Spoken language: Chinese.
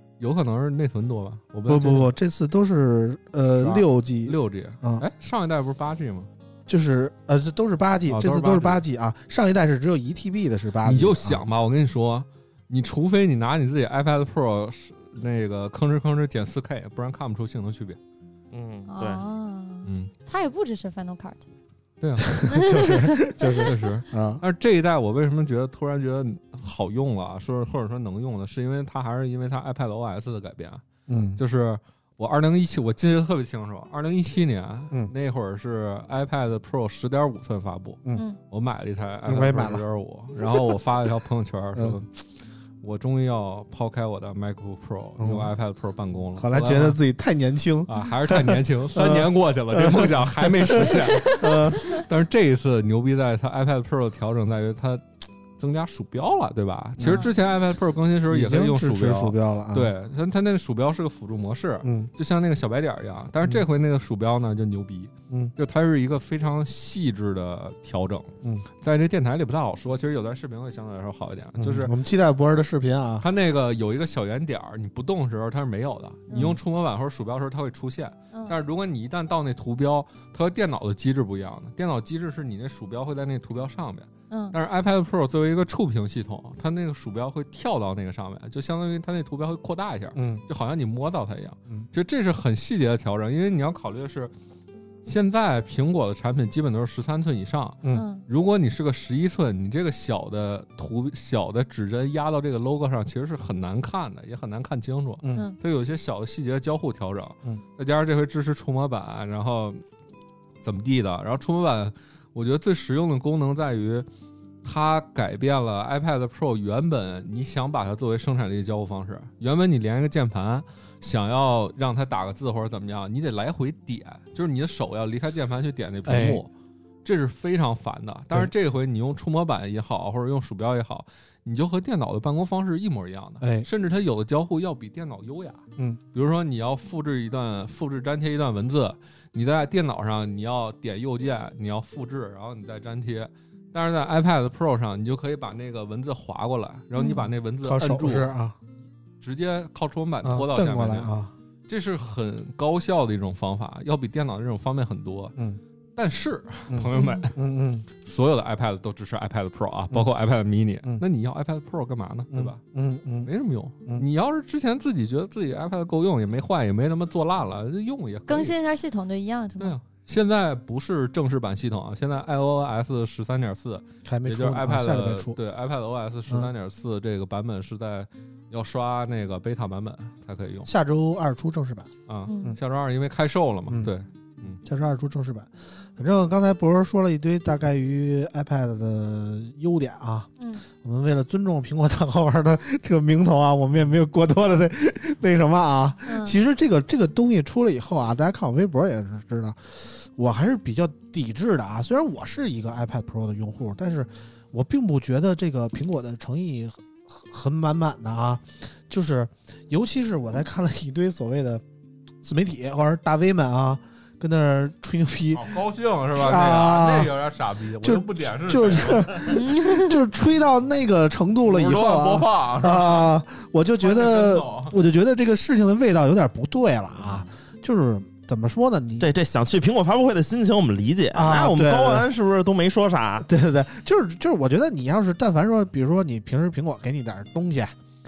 有可能是内存多吧？我不太不不，这次都是呃12六 G，六 G，啊哎，上一代不是八 G 吗？就是呃这都是八 G，哦这次都是八8 G 啊。上一代是只有一 TB 的是八 G，啊你就想吧，我跟你说，你除非你拿你自己 iPad Pro 是那个吭哧吭哧减四 K，不然看不出性能区别。嗯，对，哦，嗯，它也不支持 Final Cut，对啊， 就是就是确实。 啊，但是这一代我为什么觉得突然觉得好用了，啊说或者说能用了，是因为它还是因为它 iPad OS 的改变。啊嗯，就是我二零一七，我记得特别清楚，二零一七年，嗯那会儿是 iPad Pro 十点五寸发布，嗯嗯，我买了一台我也 iPad 买 Pro 了十点五，然后我发了一条朋友圈说，嗯我终于要抛开我的 MacBook Pro 嗯用 iPad Pro 办公了。后来觉得自己嗯太年轻，啊，还是太年轻，三年过去了，这梦想还没实现。呃， 但是这一次牛逼在它 iPad Pro 的调整在于它增加鼠标了，对吧？其实之前 iPad Pro 更新的时候嗯已也可经以用支鼠持鼠标了啊。，对，它它那个鼠标是个辅助模式，嗯就像那个小白点儿一样。但是这回那个鼠标呢就牛逼，嗯就它是一个非常细致的调整。嗯，在这电台里不太好说，其实有段视频会相对来说好一点，嗯，就是我们期待博儿的视频啊。它那个有一个小圆点儿，你不动的时候它是没有的，嗯你用触摸板或者鼠标的时候它会出现。嗯但是如果你一旦到那图标，它和电脑的机制不一样的，电脑机制是你那鼠标会在那图标上面。嗯但是 iPad Pro 作为一个触屏系统，它那个鼠标会跳到那个上面，就相当于它那图标会扩大一下，嗯就好像你摸到它一样。嗯其实这是很细节的调整，因为你要考虑的是，现在苹果的产品基本都是十三寸以上。嗯如果你是个十一寸，你这个小的图、小的指针压到这个 logo 上，其实是很难看的，也很难看清楚。嗯 嗯它有一些小的细节的交互调整，嗯，再加上这回支持触摸板，然后怎么地的，然后触摸板，我觉得最实用的功能在于它改变了 iPad Pro 原本你想把它作为生产力的交互方式，原本你连一个键盘，想要让它打个字或者怎么样，你得来回点，就是你的手要离开键盘去点这屏幕。这是非常烦的，但是这回你用触摸板也好，或者用鼠标也好，你就和电脑的办公方式一模一样的，哎甚至它有的交互要比电脑优雅。嗯，比如说你要复制一段、复制粘贴一段文字，你在电脑上你要点右键，你要复制，然后你再粘贴。但是在 iPad Pro 上，你就可以把那个文字划过来，然后你把那文嗯字靠摁手住，势啊，直接靠触摸板啊拖到下蹬过面来去。啊，这是很高效的一种方法，要比电脑这种方便很多。嗯但是嗯朋友们，嗯嗯，所有的 iPad 都支持 iPad Pro 啊，包括 iPad mini、嗯那你要 iPad Pro 干嘛呢？对吧？？嗯嗯没什么用。嗯你要是之前自己觉得自己 iPad 够用，也没坏，也没他妈做烂了，就用也可以更。新一下系统就一样，是对吗？啊，现在不是正式版系统啊，现在 iOS 十三点四，还没也出就是呢啊，下礼拜 iPad 出。对 iPad OS 十三点四这个版本是在要刷那个 beta 版本才可以用下周二出正式版，啊。嗯下周二因为开售了嘛，嗯对，下周二出正式版。反正刚才博儿说了一堆大概于 iPad 的优点啊，嗯，我们为了尊重苹果大 高玩的这个名头啊，我们也没有过多的那那什么啊。嗯其实这个这个东西出了以后啊，大家看我微博也是知道，我还是比较抵制的啊。虽然我是一个 iPad Pro 的用户，但是我并不觉得这个苹果的诚意很很很满满的啊。就是，尤其是我在看了一堆所谓的自媒体或者大 V 们啊，跟那儿吹牛逼，好高兴是吧啊那个那个有点傻逼，我就就不点是就是就是吹到那个程度了以 后啊放 啊，我就觉得我就觉得这个事情的味道有点不对了啊。就是怎么说呢？你这这想去苹果发布会的心情，我们理解。啊那我们对高玩是不是都没说啥？ 对对对，就是就是，我觉得你要是但凡说，比如说你平时苹果给你点儿东西，